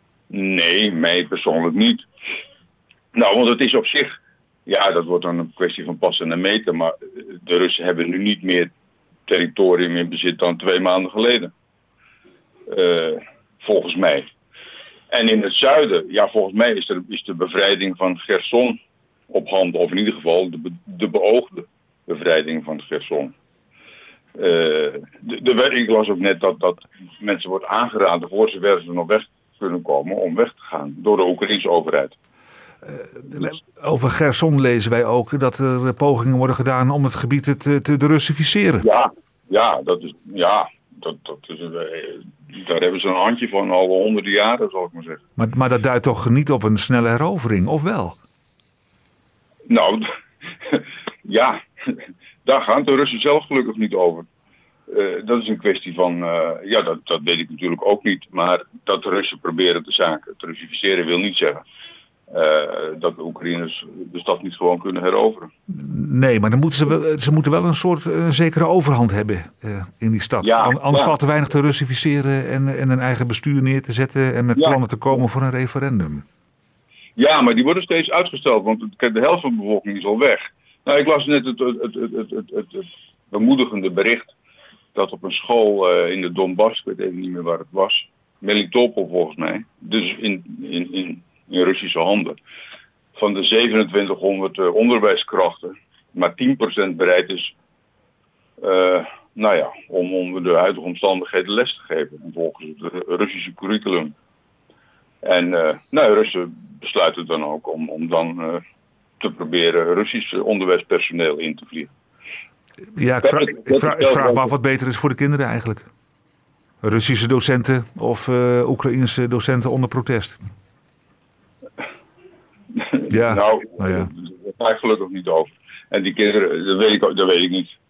Nee, mij persoonlijk niet. Nou, want het is op zich ja, dat wordt dan een kwestie van passen en meten. Maar de Russen hebben nu niet meer territorium in bezit dan twee maanden geleden. Uh, volgens mij. En in het zuiden, ja, volgens mij is, er, is de bevrijding van Gerson op handen. Of in ieder geval de, de beoogde bevrijding van Gerson. Uh, de, de, ik las ook net dat, dat mensen wordt aangeraden voor ze ze nog weg kunnen komen om weg te gaan door de Oekraïnse overheid. Uh, over Gerson lezen wij ook dat er pogingen worden gedaan om het gebied te, te, te Russificeren. Ja, ja, dat is, ja dat, dat is, uh, daar hebben ze een handje van al honderden jaren, zal ik maar zeggen. Maar, maar dat duidt toch niet op een snelle herovering, of wel? Nou, ja, daar gaan de Russen zelf gelukkig niet over. Uh, dat is een kwestie van, ja, dat, dat weet ik natuurlijk ook niet. Maar dat de Russen proberen de zaken te Russificeren wil niet zeggen uh, dat de Oekraïners de stad niet gewoon kunnen heroveren. Nee, maar dan moeten ze, wel, ze moeten wel een soort een zekere overhand hebben uh, in die stad. Ja, Anders ja. valt te weinig te Russificeren en, en een eigen bestuur neer te zetten en met Ja. plannen te komen voor een referendum. Ja, maar die worden steeds uitgesteld, want de helft van de bevolking is al weg. Nou, ik las net het, het, het, het, het, het, het bemoedigende bericht dat op een school uh, in de Donbass, ik weet even niet meer waar het was, Melitopol volgens mij, dus in, in, in, in Russische handen, van de 2700 uh, onderwijskrachten maar 10% bereid is, uh, nou ja, om onder de huidige omstandigheden les te geven, volgens het Russische curriculum. En uh, nou, Russen besluiten dan ook om, om dan uh, te proberen Russisch onderwijspersoneel in te vliegen. Ja, ik, vraag, ik vraag, ik vraag me af wat beter is voor de kinderen eigenlijk. Russische docenten of Oekraïnse docenten onder protest? Ja, nou, nou ja. daar ga ik gelukkig niet over. En die kinderen, dat weet ik, dat weet ik niet.